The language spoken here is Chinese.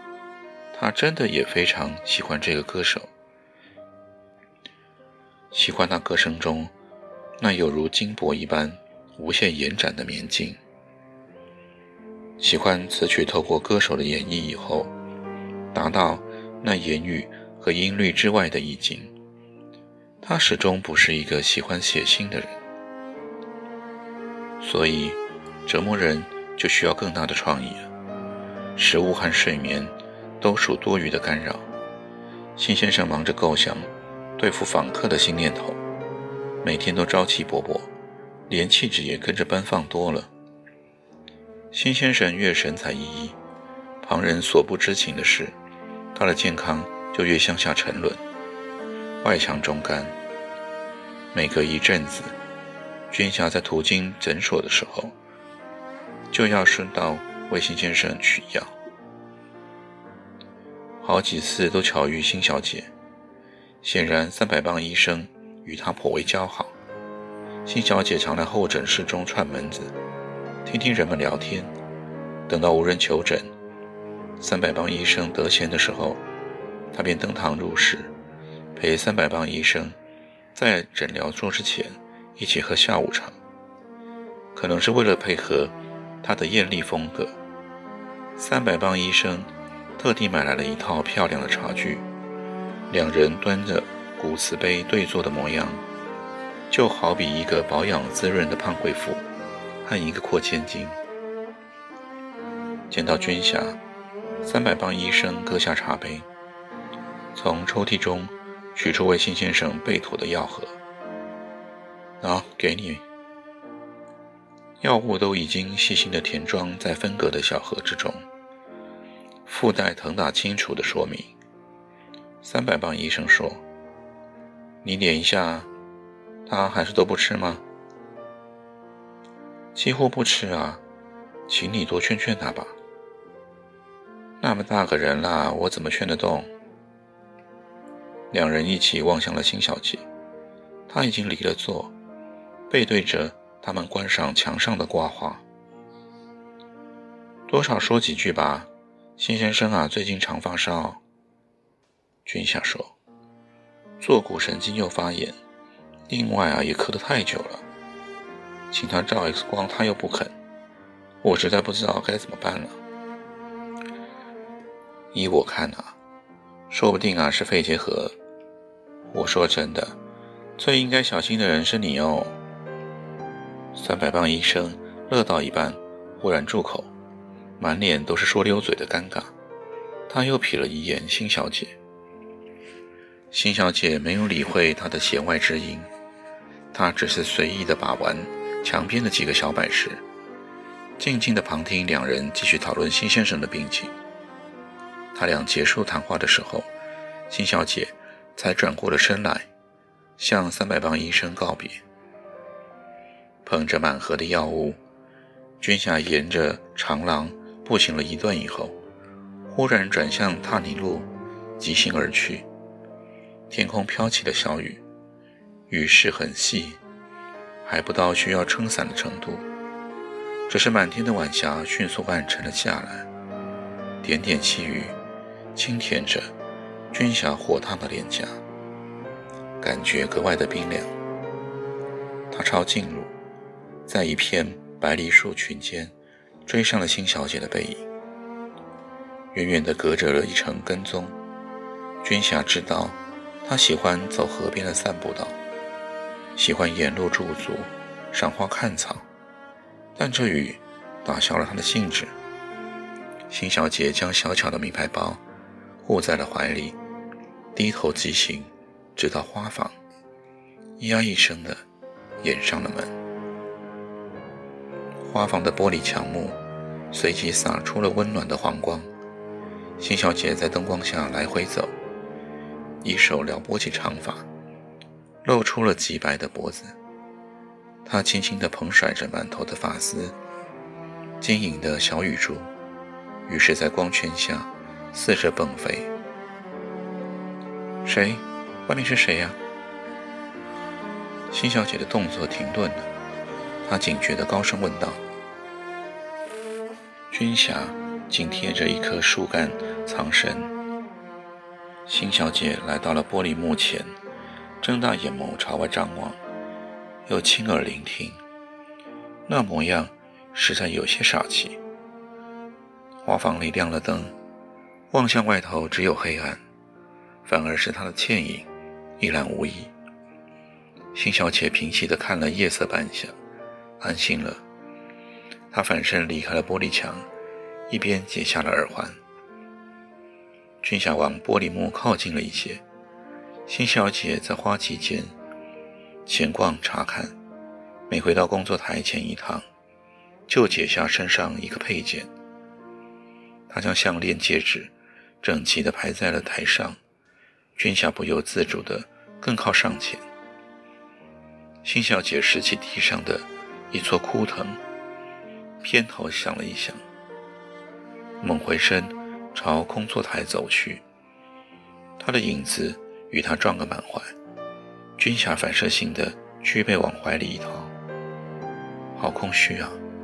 他真的也非常喜欢这个歌手，喜欢那歌声中那有如金箔一般无限延展的绵劲，喜欢词曲透过歌手的演绎以后，达到那言语和音律之外的意境。他始终不是一个喜欢写信的人，所以折磨人就需要更大的创意食物和睡眠。都属多余的干扰。辛先生忙着构想对付访客的新念头，每天都朝气勃勃，连气质也跟着奔放多了。辛先生越神采奕奕，旁人所不知情的是，他的健康就越向下沉沦，外强中干。每隔一阵子，军霞在途经诊所的时候，就要顺道为辛先生取药。好几次都巧遇辛小姐，显然三百磅医生与她颇为交好。辛小姐常来候诊室中串门子，听听人们聊天。等到无人求诊，三百磅医生得闲的时候，她便登堂入室，陪三百磅医生在诊疗桌之前一起喝下午茶。可能是为了配合她的艳丽风格，三百磅医生。特地买来了一套漂亮的茶具，两人端着古瓷杯对坐的模样，就好比一个保养滋润的胖贵妇和一个阔千金。见到君霞，三百磅医生搁下茶杯，从抽屉中取出为辛先生备妥的药盒，啊，给你。药物都已经细心的填装在分隔的小盒之中。附带腾达清楚的说明。三百磅医生说：“你点一下，他还是都不吃吗？”几乎不吃啊，请你多劝劝他吧。那么大个人了，我怎么劝得动？两人一起望向了辛小姐，她已经离了座，背对着他们观赏墙上的挂画。多少说几句吧。辛先生啊，最近常发烧。君夏说，坐骨神经又发炎，另外啊，也咳得太久了。请他照 X 光，他又不肯，我实在不知道该怎么办了。依我看啊，说不定啊是肺结核。我说真的，最应该小心的人是你哦。三百磅医生乐到一半，忽然住口。满脸都是说溜嘴的尴尬，他又瞥了一眼辛小姐。辛小姐没有理会他的弦外之音，她只是随意的把玩墙边的几个小摆饰，静静的旁听两人继续讨论辛先生的病情。他俩结束谈话的时候，辛小姐才转过了身来，向三百磅医生告别。捧着满盒的药物，君夏沿着长廊。步行了一段以后，忽然转向踏泥路，疾行而去。天空飘起了小雨，雨势很细，还不到需要撑伞的程度。只是满天的晚霞迅速暗沉了下来，点点细雨轻舔着君霞火烫的脸颊，感觉格外的冰凉。他抄近路，在一片白梨树群间。追上了辛小姐的背影，远远地隔着了一层跟踪，君霞知道，他喜欢走河边的散步道，喜欢沿路驻足、赏花看草，但这雨打消了他的兴致。辛小姐将小巧的名牌包护在了怀里，低头即行，直到花房，咿呀一声的掩上了门。花房的玻璃墙幕随即洒出了温暖的黄光。辛小姐在灯光下来回走，一手撩拨起长发，露出了极白的脖子。她轻轻地捧甩着满头的发丝，晶莹的小雨珠，于是，在光圈下四射迸飞。谁？外面是谁呀？辛小姐的动作停顿了，她警觉地高声问道。君霞紧贴着一棵树干藏身。辛小姐来到了玻璃幕前，睁大眼眸朝外张望，又亲耳聆听，那模样实在有些傻气。花房里亮了灯，望向外头只有黑暗，反而是她的倩影一览无遗。辛小姐平息地看了夜色半晌，安心了。他反身离开了玻璃墙，一边解下了耳环。君霞往玻璃幕靠近了一些。辛小姐在花期间闲逛查看，每回到工作台前一趟，就解下身上一个配件。她将项链、戒指整齐地排在了台上。君霞不由自主地更靠上前。辛小姐拾起地上的一撮枯藤。偏头想了一想，猛回身朝空座台走去。他的影子与他撞个满怀，军侠反射性的驱背往怀里一掏，好空虚啊，